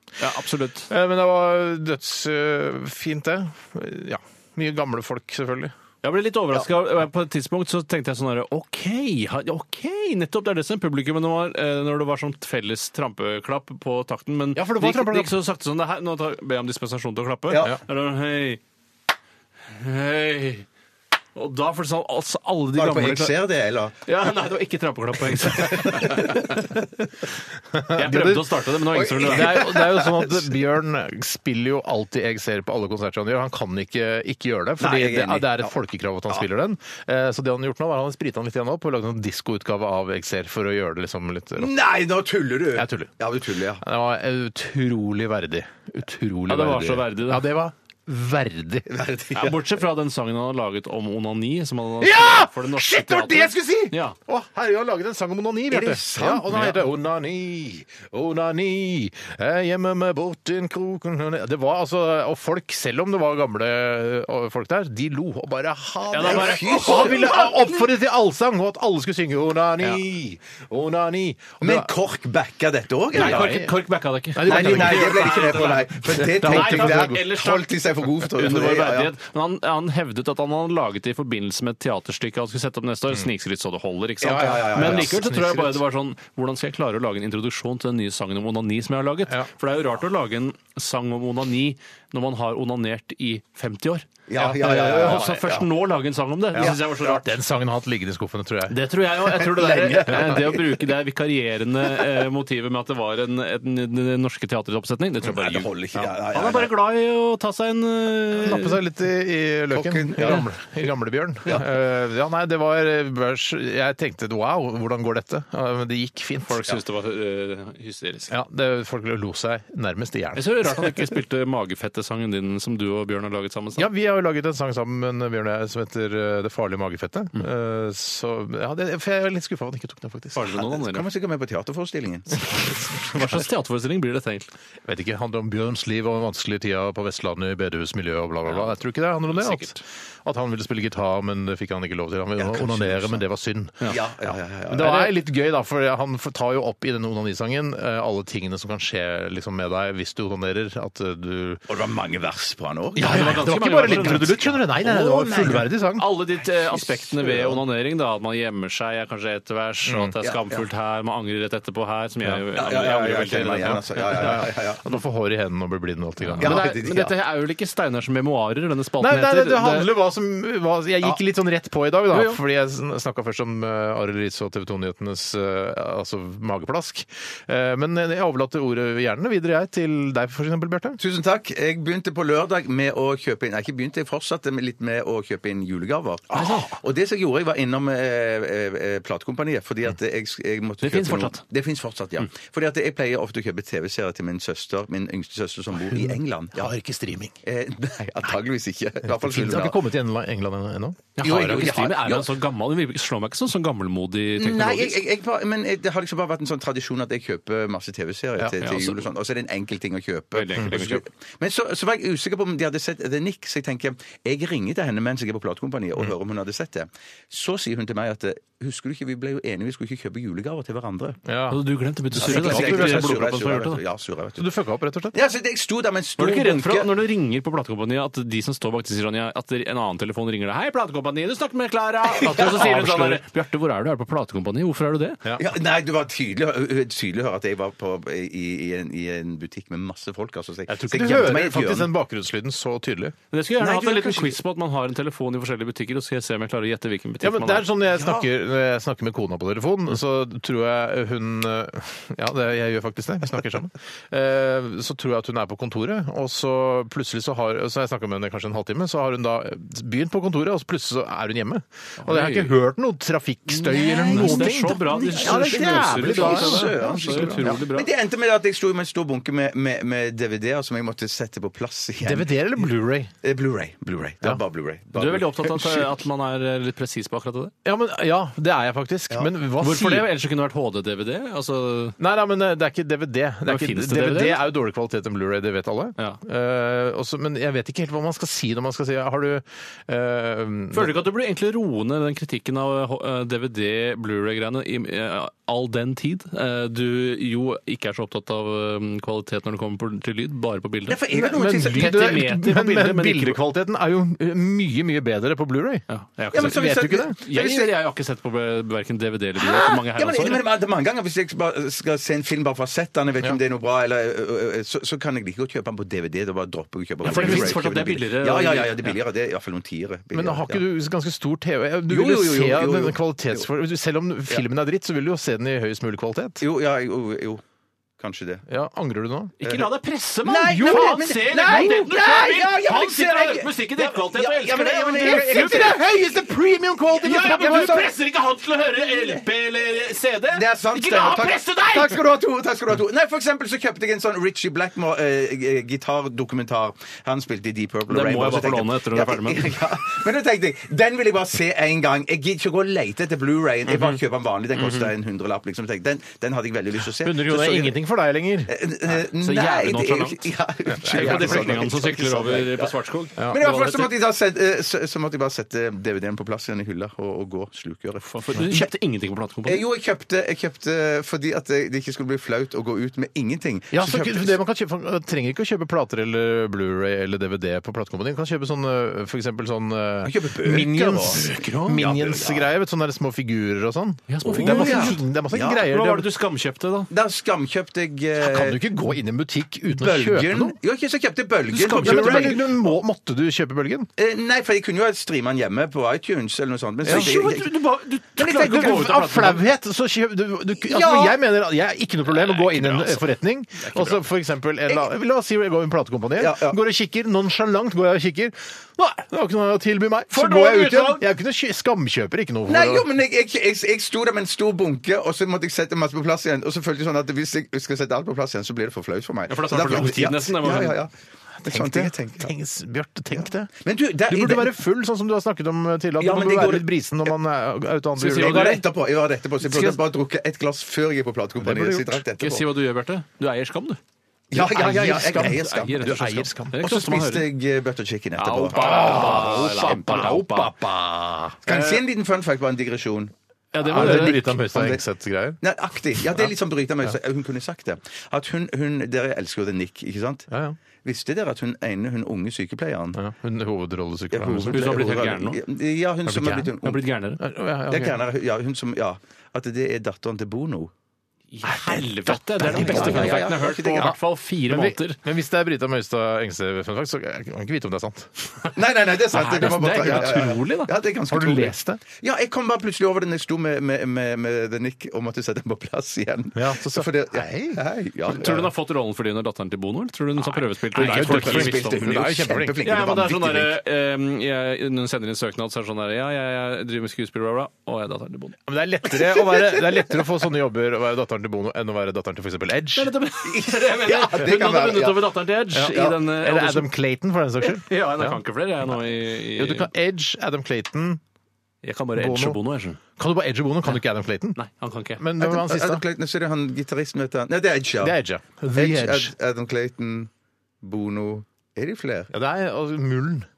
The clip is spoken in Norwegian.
Ja, absolutt. Eh, Men det var dødsfint, det. Eh, Ja. Mye gamle folk, selvfølgelig. Jeg ble litt overraska. På et tidspunkt så tenkte jeg sånn her OK, ha- ok, nettopp. Det er det som er publikummet nå, var, eh, når det var sånt felles trampeklapp på takten. Men Ja, for det var gikk- trampeklapp. gikk så sakte som det her. Nå tar, ber jeg om dispensasjon til å klappe. Ja. Ja. Da, hei. Hei. Og da føltes det sånn altså, alle de Var det på gamle Jeg ser det, eller? Ja, nei, det var ikke trampeklapp på Engsø. Jeg hadde- prøvde å starte det, men det var ingen som ville Det være er, jo- det er jo sånn at Bjørn spiller jo alltid jeg ser på alle konserter han gjør. Han kan ikke ikke gjøre det, Nei, fordi jeg er det, er, enig. det er et Ja. folkekrav at han spiller den. Eh, Så det han har gjort nå, var at han sprita den litt igjen opp og lagde en diskoutgave av jeg ser for å gjøre det liksom litt rått. Nei, nå tuller du! Jeg tuller. Ja, du tuller, ja. Det var utrolig verdig. Utrolig Ja, det var så verdig, det. Ja, det var verdig. Ja, bortsett fra den sangen han har laget om onani. Som han har Ja! skrevet for det norske Shit, det var det jeg teatret. skulle si! Ja. Å, herregud, han laget en sang om onani, Er det Bjarte. sant? Ja, og den heter Onani, onani, jeg gjemmer meg bort i en krok onani. Det var altså Og folk, selv om det var gamle ø, folk der, de lo og bare ha Ja, det er bare- Og Han ville oppfordre til allsang, og at alle skulle synge onani, onani. Og Men det var- KORK backa dette òg, Nei, Kork, eller? kork backa det ikke. Nei, de Nei, backa nei, det ble ikke det på, nei. For det Nei, tenkte for- jeg der ellers- holdt de seg for gode for. Under vår Ja, ja. verdighet. Men han, han hevdet at han hadde laget det i forbindelse med et teaterstykke han skulle sette opp neste år. Snikskritt så det holder, ikke sant? Ja, ja, ja, ja, ja. Men likevel så tror jeg bare det var sånn Hvordan skal jeg klare å lage en introduksjon til den nye sangen om onani som jeg har laget? Ja. For det er jo rart å lage en sang om onani når man har onanert i 50 år. Ja, ja, ja, ja, ja. Så først nå lage en sang om det, det syns jeg var så rart. Den sangen har hatt liggende i skuffene, tror jeg. Det tror jeg jo. Jeg tror det, der, eh, det å bruke det vikarierende eh, motivet med at det var en, en, den norske teateroppsetning, det tror jeg bare Det ljuger. holder ikke. Ja, ja, ja, Han er bare glad i å ta seg en eh, Nappe seg litt i, i løken. Kokken, I, ja. gamle, i gamlebjørn. Ja. ja, nei, det var børs. Jeg tenkte wow, hvordan går dette? Ja, Men det gikk fint. Folk syntes det var eh, hysterisk. Ja, det, folk lo seg nærmest i hjel. Jeg synes det er rart han ikke spilte magefettesangen din som du og Bjørn har laget sammen. Ja, vi har har jo laget en sang sammen med Bjørn og jeg som heter eh, Det farlige magefettet. Eh, Så, ja, det, for jeg er litt skuffa over at han ikke tok den, faktisk. Farlig med noen andre. Kan man sikkert med på teaterforestillingen. Hva slags teaterforestilling blir dette egentlig? Jeg vet ikke, det handler om Bjørns liv og den vanskelige tida på Vestlandet, i bedehusmiljøet og bla, bla, bla. Jeg tror ikke det handler om det. At, Sikkert. at han ville spille gitar, men det fikk han ikke lov til. Han ville Ja, kanskje onanere, også. men det var synd. Ja, ja, ja, ja, Men det er litt gøy, da, for han får- tar jo opp i denne onanisangen eh, alle tingene som kan skje liksom, med deg hvis du onanerer. At eh, du Og det var mange vers på han òg. ja, det, var ganske mange ikke bare litt vers. trudelutt, skjønner du. Nei, nei, det var fullverdig sang. Alle de eh, aspektene ved onanering, da, at man gjemmer seg, er kanskje ett vers, og at det er Ja, skamfullt her, man angrer rett etterpå her, som jeg, jeg, Ja, ja, jeg ja, angrer ja, jeg veldig kjenner meg igjen, rett altså. Ja, ja, ja, ja, ja. At man får hår i hendene og blir blind og alt det greiene. Ja. Men, det er, det- men dette er vel ikke Steinars memoarer, denne spalten Nei, nei, det, heter? det handler hva som hva, Jeg gikk litt sånn rett på i dag, da. Jo, jo. Fordi jeg sn- snakka først om uh, Arild Riise og TV 2-nyhetenes altså mageplask. Eh, men jeg overlater ordet gjerne videre, jeg, til deg, for eksempel, Bjarte. Tusen takk. Jeg begynte på lørdag med å kjøpe inn Nei, ikke begynte, jeg fortsatte med- litt med å kjøpe inn julegaver. Og det som jeg gjorde, jeg var innom eh, eh, eh, platekompaniet, fordi at jeg, jeg måtte Det kjøpe finnes noe- fortsatt. Det fins fortsatt, Mm. ja. Fordi at jeg pleier ofte å kjøpe TV-serier til min søster, min yngste søster som bor i England. Ja. ikke streaming. Eh, nei, antageligvis ikke. I hvert fall Det har julegaver. ikke kommet til Engla- England ennå? Jeg Jo, har jo, jo jeg ikke streamer. har- Er ja. han så gammel? Det virker- slår meg ikke sånn, sånn gammelmodig Nei, jeg, teknologisk. jeg, jeg, bare- men det har liksom bare vært en sånn tradisjon at jeg kjøper masse TV-serier til, ja, til altså- jul og sånn, og så er det en enkel ting å kjøpe. Veldig enkel ting å kjøpe. Men så, så var jeg usikker på om de hadde sett The Nick, så jeg tenker jeg ringer til henne mens jeg er på platekompaniet Mm. og hører om hun hadde sett det. Så sier hun til meg at husker du ikke, vi ble jo enige, vi skulle ikke kjøpe julegaver til hverandre. Ja. Hadde du glemt å begynne å Jeg- surre? jeg- Det er jeg- jeg- sikkert jeg- blodproppen som har jeg- gjort det. da. Ja, surre, vet Så du. du fucka opp, rett og slett? Ja, så jeg sto der med en stor Var du ikke redd for at bunke når det ringer på platekompaniet, at de som står bak disse sånn, ja, at det- en annen telefon ringer deg 'Hei, platekompaniet, du snakker med Klara!' Og så sier hun sånn Avslører. der, 'Bjarte, hvor er du? Er du på platekompaniet? Hvorfor er du det?' ja, nei, det var tydelig, tydelig å høre at jeg var på, i, i, en, i en butikk med masse folk. Altså, så jeg, Jeg tror så ikke jeg du gjemte meg i hører et faktisk hjørne. den bakgrunnslyden så tydelig. Men jeg skulle gjerne Nei, hatt du en gjør liten kanskje quiz på at man har en telefon i forskjellige butikker, og så skal jeg se om jeg klarer å gjette hvilken butikk Ja, men man Det er. er Mm. sånn jeg snakker når jeg snakker med kona på telefon, så tror jeg hun eh, Ja, det, jeg gjør faktisk det. Vi snakker sammen. Eh, Så tror jeg at hun er på kontoret, og så plutselig så har Så har jeg snakka med henne i kanskje en halvtime, så har hun da begynt på kontoret, og så plutselig så er hun hjemme. Og jeg har ikke hørt noe trafikkstøy eller noen det er ting. så bra. De Ja, det er jævlig bra. Søren, Det er utrolig bra. Men det endte med at jeg sto med en stor bunke med, med, med DVD-er som jeg måtte sette på plass igjen. DVD-er eller Blu-ray? Eh, Blu-ray. Blu-ray. Det var bare Blu-ray. Bare Du er veldig Blu-ray. opptatt av at, at man er litt presis på akkurat det? Ja, men, ja, det er jeg faktisk. Men hva Hvorfor det? sier Ellers kunne det vært HD-DVD? Altså, Nei, nei, men eh, det er ikke DVD. Det er Men ikke, finnes det DVD, DVD? er jo dårlig kvalitet enn Blu-ray, det vet alle. Ja. Eh, også, men jeg vet ikke helt hva man skal si når man skal si Har du eh, føler du ikke at du blir egentlig roende den kritikken av eh, DVD, Blu-ray-greiene i eh, all den tid? Eh, Du jo ikke er så opptatt av eh, kvalitet når det kommer på- til lyd, bare på Nei, bildet. for jeg har noen men, ting som- lyd, Petimeter på men, bildet, men men ikke- bildekvaliteten er jo eh, mye, mye bedre på Blu-ray. Ja, jeg har Ja, ikke men sett så vet hvis du ikke det? Men Jeg, hvis jeg, har ikke sett på eh, verken DVD eller video. Hæ? Mange her Ah! Ja, men, også. men, men, mange ganger hvis jeg bare skal se en film bare for å ha sett den, jeg vet ikke om det er noe bra, eller, ø, ø, så, så kan jeg like godt kjøpe den på DVD. Da bare dropper jeg å kjøpe den for på det Blu-ray. finnes fortsatt, det er billigere. Ja, ja, ja, ja, det er billigere. Det er iallfall noen tiere. billigere, Men har ikke ja. du ganske stor TV? Du Jo, vil jo, jo, jo, se jo, jo, jo. den kvalitetsfor... Selv om filmen er dritt, så vil du jo se den i høyest mulig kvalitet. Jo, ja, jo, jo. Kanskje det. Ja, Angrer du nå? Ikke la deg presse, mann! Nei, jo, men- faen, men- se nei, lekkerheten du nei, kjører bil! ja, ja, men Han jeg sitter og ser- hører musikk i drikkvalitet Ja, og ja, elsker men- det! ja, men- og jeg- jeg- elsker det. høyeste premium quality! Ja, ja, Ja, men men Du så- presser ikke han til å høre LP eller CD! Det er sant, ikke la Steinar. han presse deg! Takk skal du ha, Tore. Takk skal du ha, Tore. Nei, for eksempel så kjøpte jeg en sånn Richie eh, Blackmore-gitardokumentar. Han spilte i Deep Den Purple og må Rainbow. jeg bare så få tenkte låne etter du er ferdig med den. Ja, men da tenkte jeg, den vil jeg bare se én gang. Jeg gidder ikke å gå og lete etter Blu-rayen. Jeg Mhm. bare kjøper den vanlig. Den koster en hundrelapp. Liksom. Tenkte, Den, den hadde jeg veldig lyst til å se. 100 kroner Så så er jeg- ingenting for deg lenger. Eh, eh, Nei, jævlig det er jo nonchalant. ikke- ja, Det er jo de flyktningene jævlig som nonchalant. sykler over på Svartskog. Men i hvert fall så måtte jeg, da sette, eh, så, så måtte jeg bare sette eh, DVD-en på plass igjen i hylla og, og gå slukøret. For Du kjøpte ingenting på Eh, platekompaniet? Jo, jeg kjøpte, jeg kjøpte fordi at det det ikke skulle bli flaut å gå ut med ingenting. Ja, Så for kjøpte- det man kan kjøpe, man trenger ikke å kjøpe plater eller Blu-ray eller DVD på platekompaniet. Man kan kjøpe sånn, øh, for eksempel sånn øh, Man kjøper bøker Minions. også. Bøker også? Minions-greier. vet du, Sånne der små figurer og sånn. Ja, små Det er masse, figurer. ting- det er masse Ja. greier. Hva var det du skamkjøpte, da? Da skamkjøpte jeg eh, kan du ikke gå inn i en butikk uten å kjøpe Bølgen. noe? Jo, ikke så kjøpte jeg Bølgen. Ja, på men Blu-ray. Bølgen, du må, måtte du kjøpe Bølgen? Eh, Nei, for jeg kunne jo ha streama den hjemme på iTunes eller noe sånt. Men så, jeg, du bare du, Men jeg tenker- gå ut av Av platekompaniet. flauhet så kjøper du, du altså, Ja. Jeg mener at jeg har ikke noe problem med å gå inn i en bra, altså. forretning. Og så for eksempel en, la, la oss si jeg går i en platekompani. Ja, ja. Går og kikker. Nonchalant går jeg og kikker. Nei, det var ikke noe å tilby meg. Så For går jeg dårlig ut igjen. utvalg. Jeg er ikke noe kjø- skamkjøper ikke noe. for Nei, å- jo, men jeg, jeg, jeg, jeg sto der med en stor bunke, og så måtte jeg sette masse på plass igjen. Og så følte jeg sånn at hvis jeg skal sette alt på plass igjen, så blir det for flaut for meg. Ja, for da Så tar det for derfor- lang tid nesten, det må- Ja, ja, ja. er sant, Tenk det. jeg tenker. Tenk, Bjarte, tenk det. Men du, det- burde det- være full, sånn som du har snakket om tidligere. at Ja, man men burde det være går- litt brisen når man er ute andre Skal vi si Jeg var juledag. det etterpå. Jeg var det etterpå så jeg Skal burde jeg- bare drukke et glass før jeg gikk Det på burde platekompaniet. du så jeg gjort. drakk det Skal jeg si etterpå. hva du gjør, Bjarte? Du eier skam, du. Ja, ja, ja, ja, Skam. jeg eier skam. Eier, rett og Du slett eier skam. Det er Og ikke så ofte man spiste hører det. jeg eh, butter chicken etterpå. Ah! Kanskje Kanskje en liten fun fact, bare en digresjon. Ja, det Er var sånn det det. Brita Møystad Hegseth-greier? Nei, aktig. Ja, det er litt sånn Brita Møystad. Hun kunne sagt det. At hun, hun Dere elsker jo The Nick, ikke sant? Ja, ja. Visste dere at hun ene, hun unge sykepleieren Ja, hun Ja, hovedrollesykler. hun- Hun som har blitt helt gæren nå? Ja, hun som har blitt Hun har blitt gærnere. Ja, gærnere. Ja, hun som Ja. At det er datteren til Bono. Helvete! Det er den beste Ja, ja, ja, ja. funfacten jeg har hørt på i hvert fall fire Men, vi, måneder. men hvis det er Brita Møystad Engstad-fun fact, så kan man ikke vite om det er sant. Nei, nei, nei, det er sant. Nei, Det kan man det er bare- ja, ja, ja. utrolig, da. Ja, det er ganske Har du utrolig. lest det? Ja, jeg kom bare plutselig over det når jeg sto med, med, med, med The Nick og måtte sette den på plass igjen. Ja, så sa- For det, hei, hei. Ja, Tror du hun ja. har fått rollen fordi hun er datteren til Bono? eller Tror du hun har prøvespilt? Nei, Det er jo jeg tror folk ikke som hun visste om visste. det. Hun er jo kjempeflink. Kjempeflink. Ja, men det er sånn Vanvittig der, flink. eh, jeg, Når hun sender inn søknad, så er det sånn der Ja, jeg, jeg driver med skuespill, bla, bla, og jeg er datteren til Bono. Men det er lettere å, være, det er lettere å få sånne jobber å være datteren til Bono enn å være datteren til f.eks. Edge. Ja, det Hun kan hadde være, vunnet ja. over datteren til Edge i den eh, Eller audition. Adam Clayton, for den saks skyld. Ja, jeg kan ikke flere, jeg nå i, i Jo, du kan Edge, Adam Clayton Jeg kan bare Edge og Bono, jeg skjønner. Kan du bare Edge og Bono? Kan du ikke Adam Clayton? Nei, han kan ikke. Men hvem var han Adam siste? Clayton, så er det han gitaristen, vet du. Nei, det er Edge, ja. Det er Edge, ja. The Edge, Edge. Ad- Adam Clayton, Bono Er de flere? Ja, det er altså, Mullen.